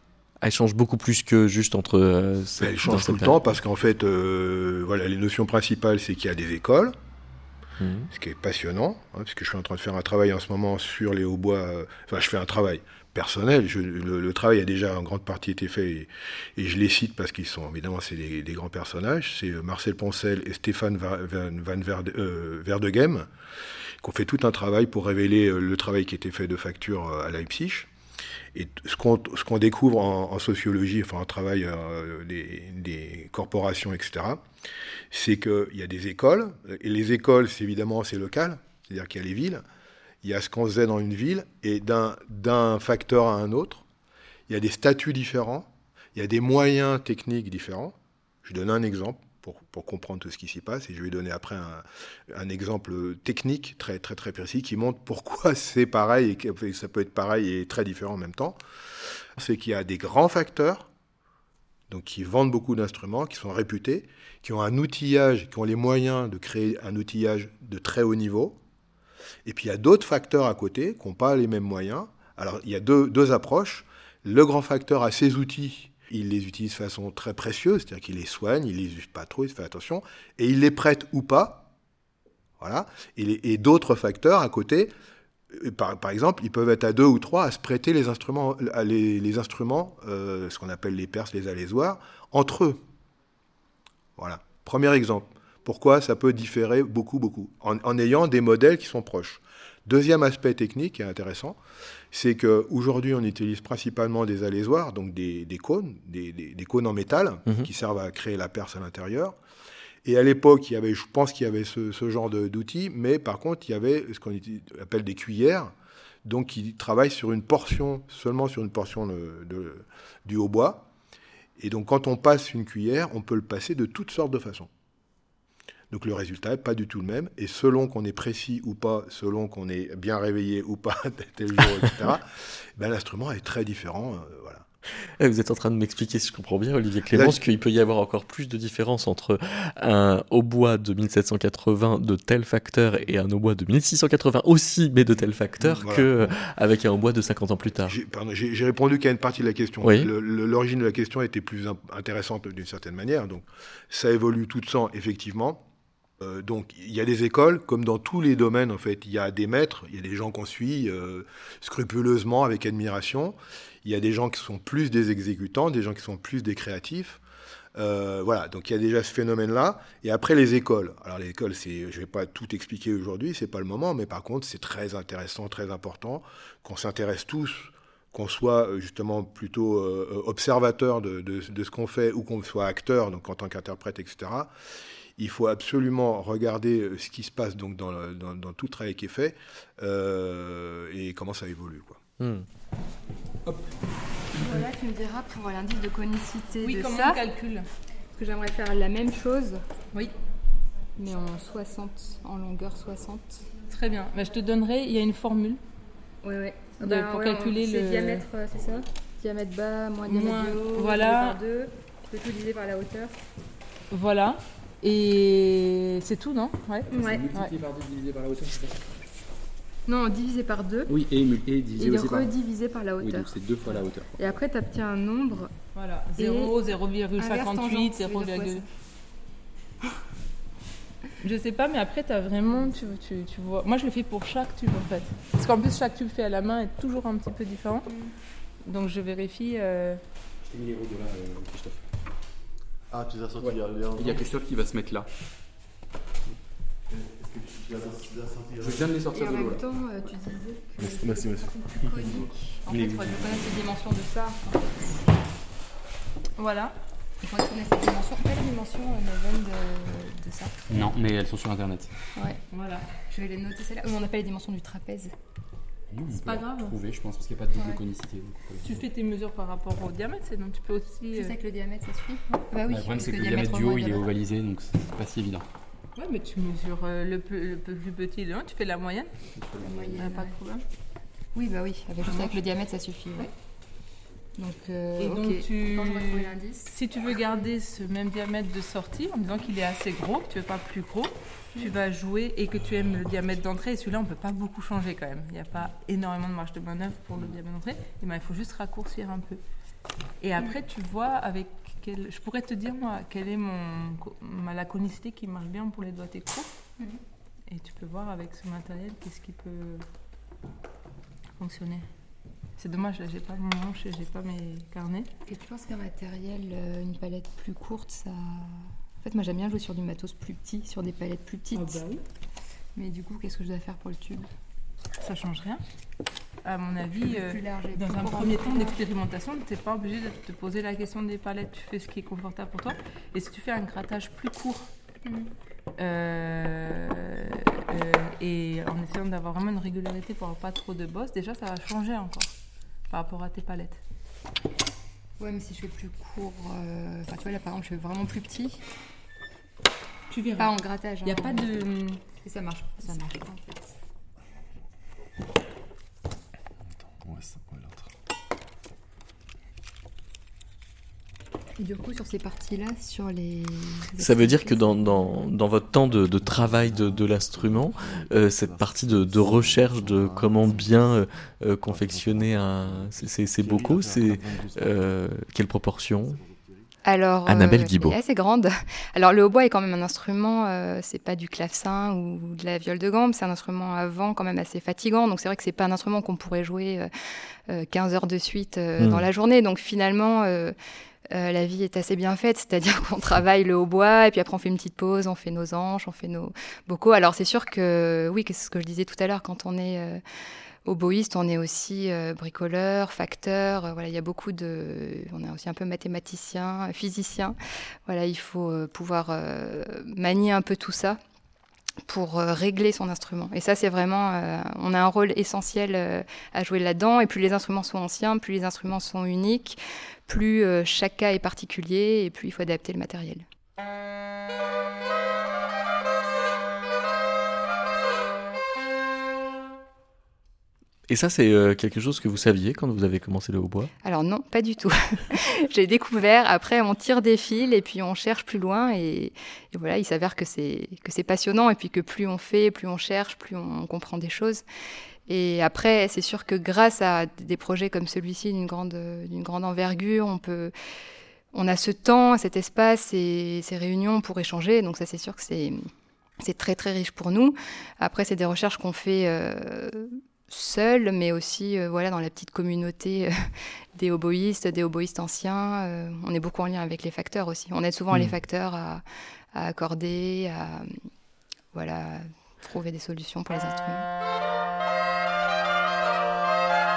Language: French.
Elle change beaucoup plus que juste entre. Euh, elle change tout le temps parce qu'en fait, voilà, les notions principales, c'est qu'il y a des écoles, mmh. ce qui est passionnant, hein, parce que je suis en train de faire un travail en ce moment sur les hautbois. Enfin, je fais un travail personnel. le, travail a déjà en grande partie été fait et, je les cite parce qu'ils sont évidemment c'est des, grands personnages. C'est euh, Marcel Poncel et Stéphane Van, euh, Verdegem qui ont fait tout un travail pour révéler euh, le travail qui était fait de facture à Leipzig. Et ce qu'on découvre en, sociologie, enfin en travail des, des, corporations, etc., c'est qu'il y a des écoles. Et les écoles, c'est évidemment, c'est local, c'est-à-dire qu'il y a les villes il y a ce qu'on faisait dans une ville, et d'un facteur à un autre, il y a des statuts différents, il y a des moyens techniques différents. Je donne un exemple pour, comprendre tout ce qui s'y passe, et je vais donner après un, un, exemple technique très, très, très précis qui montre pourquoi c'est pareil, et que ça peut être pareil et très différent en même temps. C'est qu'il y a des grands facteurs, donc qui vendent beaucoup d'instruments, qui sont réputés, qui ont un outillage, qui ont les moyens de créer un outillage de très haut niveau, et puis il y a d'autres facteurs à côté qui n'ont pas les mêmes moyens. Alors il y a deux, deux, approches. Le grand facteur a ses outils, il les utilise de façon très précieuse, c'est-à-dire qu'il les soigne, il les use pas trop, il fait attention, et il les prête ou pas. Voilà. Et, d'autres facteurs à côté, euh, par, exemple, ils peuvent être à deux ou trois à se prêter les instruments, les, instruments euh, ce qu'on appelle les perses, les alésoirs, entre eux. Voilà. Premier exemple. Pourquoi ça peut différer beaucoup, beaucoup, en, ayant des modèles qui sont proches. Deuxième aspect technique qui est intéressant, c'est qu'aujourd'hui, on utilise principalement des alésoirs, donc des, cônes, des, cônes en métal, mhm. qui servent à créer la perce à l'intérieur. Et à l'époque, il y avait, je pense qu'il y avait ce, genre d'outils, mais par contre, il y avait ce qu'on appelle des cuillères, donc qui travaillent sur une portion, seulement sur une portion de, du hautbois. Et donc, quand on passe une cuillère, on peut le passer de toutes sortes de façons. Donc le résultat n'est pas du tout le même. Et selon qu'on est précis ou pas, selon qu'on est bien réveillé ou pas tel jour, etc., ben, l'instrument est très différent. Euh, voilà. Eh, vous êtes en train de m'expliquer, si je comprends bien, Olivier Clémence, qu'il peut y avoir encore plus de différence entre un hautbois de 1780 de tel facteur et un hautbois de 1680 aussi, mais de tel facteur, qu'avec un hautbois de 50 ans plus tard. J'ai répondu qu'à une partie de la question. L'origine de la question était plus intéressante d'une certaine manière. Donc ça évolue tout le temps, effectivement. Euh, donc il y a des écoles, comme dans tous les domaines en fait, il y a des maîtres, il y a des gens qu'on suit euh, scrupuleusement avec admiration, il y a des gens qui sont plus des exécutants, des gens qui sont plus des créatifs. Euh, voilà, donc il y a déjà ce phénomène-là. Et après les écoles. Alors les écoles, c'est, je vais pas tout expliquer aujourd'hui, c'est pas le moment, mais par contre c'est très intéressant, très important qu'on s'intéresse tous qu'on soit justement plutôt observateur de, de, ce qu'on fait ou qu'on soit acteur, donc en tant qu'interprète, etc il faut absolument regarder euh, ce qui se passe donc dans, dans, tout le travail qui est fait euh, et comment ça évolue. Quoi. Hmm. Voilà, tu me diras pour l'indice de conicité oui, de comment ça. on calcule? Parce que j'aimerais faire la même chose. Oui. Mais en 60, en longueur 60. Très bien. Bah, je te donnerai, il y a une formule. Oui, oui. Bah, pour calculer le diamètre, euh, c'est ça? Diamètre bas, moins diamètre haut, voilà. par 2. Tu peux tout diviser par la hauteur. Voilà. Et c'est tout, non? Ouais. ouais. Multiplié par 2 divisé par la hauteur, c'est ça? Non, divisé par 2. Oui, et, et divisé et aussi par... redivisé par la hauteur. Oui, donc c'est deux fois la hauteur. Et après, tu obtiens un nombre. Voilà, 0, 0,58, 0, Je sais pas, mais après, tu as vraiment. Tu, tu, tu, vois. Moi, je le fais pour chaque tube en fait. Parce qu'en plus, chaque tube fait à la main est toujours un petit peu différent. Donc, je vérifie. Euh... Je t'ai mis les roses là, euh, Christophe. Ah, tu les as sortis Ouais. il y a- il y a Il y a Christophe qui va se mettre là. Que tu tu Je viens de les sortir en de l'eau même là. temps, euh, tu disais que Merci, merci. En fait, il faudrait connaître les dimensions de ça. Voilà. Il faudrait connaître les dimensions. Quelle dimension euh, de, de ça? Non, mais elles sont sur internet. Ouais. Voilà. Je vais les noter celles-là. Euh, On n'a pas les dimensions du trapèze. C'est pas grave. Trouver, je pense, parce qu'il n'y a pas de double Ouais. conicité. donc Tu fais tes mesures par rapport au diamètre, c'est donc tu peux aussi. Je euh, sais que le diamètre, ça suffit. Bah oui, Le problème, c'est que le diamètre du haut, il est ovalisé, donc c'est pas si évident. Ouais, mais tu mesures euh, le, plus, le plus petit, 1, tu fais la moyenne. La moyenne, Euh, pas de problème. Oui, bah oui, avec, juste avec le diamètre, ça suffit. ouais. Donc, euh, Et donc, tu- Quand. Si tu veux garder ce même diamètre de sortie, en disant qu'il est assez gros, que tu veux pas plus gros, tu vas jouer et que tu aimes le diamètre d'entrée. Et celui-là, on peut pas beaucoup changer quand même. Il n'y a pas énormément de marge de manœuvre pour le diamètre d'entrée. Et ben, il faut juste raccourcir un peu. Et après, tu vois avec quel. Je pourrais te dire, moi, quelle est mon, ma, la conicité qui marche bien pour les doigtés courts. Mhm. Et tu peux voir avec ce matériel qu'est-ce qui peut fonctionner. C'est dommage, là, j'ai pas mon manche et j'ai pas mes carnets. Et tu penses qu'un matériel, euh, une palette plus courte, ça. En fait, moi j'aime bien jouer sur du matos plus petit, sur des palettes plus petites. Ah bah oui. Mais du coup, qu'est-ce que je dois faire pour le tube? Ça change rien. À mon avis, euh, Plus large et dans plus un premier temps d'expérimentation, tu n'es pas obligé de te poser la question des palettes. Tu fais ce qui est confortable pour toi. Et si tu fais un grattage plus court Mhm. euh, euh, et en essayant d'avoir vraiment une régularité pour avoir pas trop de boss, déjà ça va changer encore par rapport à tes palettes. Ouais, mais si je fais plus court. euh, Enfin, tu vois, là par exemple, je fais vraiment plus petit. Tu verras. Pas en grattage. Il n'y a hein. pas de. Et ça marche. Ça marche pas en fait. Ouais, ça, ouais, l'autre. Et du coup, sur ces parties-là, sur les. Ça veut dire que dans, dans, dans votre temps de, de travail de, de l'instrument, euh, cette partie de, de recherche de comment bien euh, euh, confectionner un, ces bocaux, c'est euh, quelle proportion? Alors, Annabelle euh, Guibaud. elle est assez grande. Alors, le hautbois est quand même un instrument, euh, c'est pas du clavecin ou de la viole de gambe, c'est un instrument à vent quand même assez fatigant. Donc, c'est vrai que c'est pas un instrument qu'on pourrait jouer euh, euh, 15 heures de suite euh, Mm. dans la journée. Donc, finalement, euh, euh, la vie est assez bien faite, c'est-à-dire qu'on travaille le hautbois et puis après on fait une petite pause, on fait nos anches, on fait nos bocaux. Alors, c'est sûr que, oui, c'est ce que je disais tout à l'heure, quand on est. Oboïste, on est aussi euh, bricoleur, facteur. euh, voilà, il y a beaucoup de. On est aussi un peu mathématicien, physicien. Voilà, il faut euh, pouvoir manier un peu tout ça pour régler son instrument. Et ça, c'est vraiment. on a un rôle essentiel à jouer là-dedans. Et plus les instruments sont anciens, plus les instruments sont uniques, plus euh, chaque cas est particulier et plus il faut adapter le matériel. Et ça, c'est euh, quelque chose que vous saviez quand vous avez commencé le hautbois? Alors non, pas du tout. J'ai découvert, après on tire des fils et puis on cherche plus loin et, voilà, il s'avère que c'est que c'est passionnant et puis que plus on fait, plus on cherche, plus on comprend des choses. Et après, c'est sûr que grâce à des projets comme celui-ci d'une grande grande envergure, on peut on a ce temps, cet espace et ces réunions pour échanger. Donc ça, c'est sûr que c'est c'est très très riche pour nous. Après, c'est des recherches qu'on fait euh, seuls, mais aussi euh, voilà dans la petite communauté euh, des oboïstes, des oboïstes anciens. Euh, on est beaucoup en lien avec les facteurs aussi. On aide souvent Mm. les facteurs à, à accorder, à voilà trouver des solutions pour les instruments.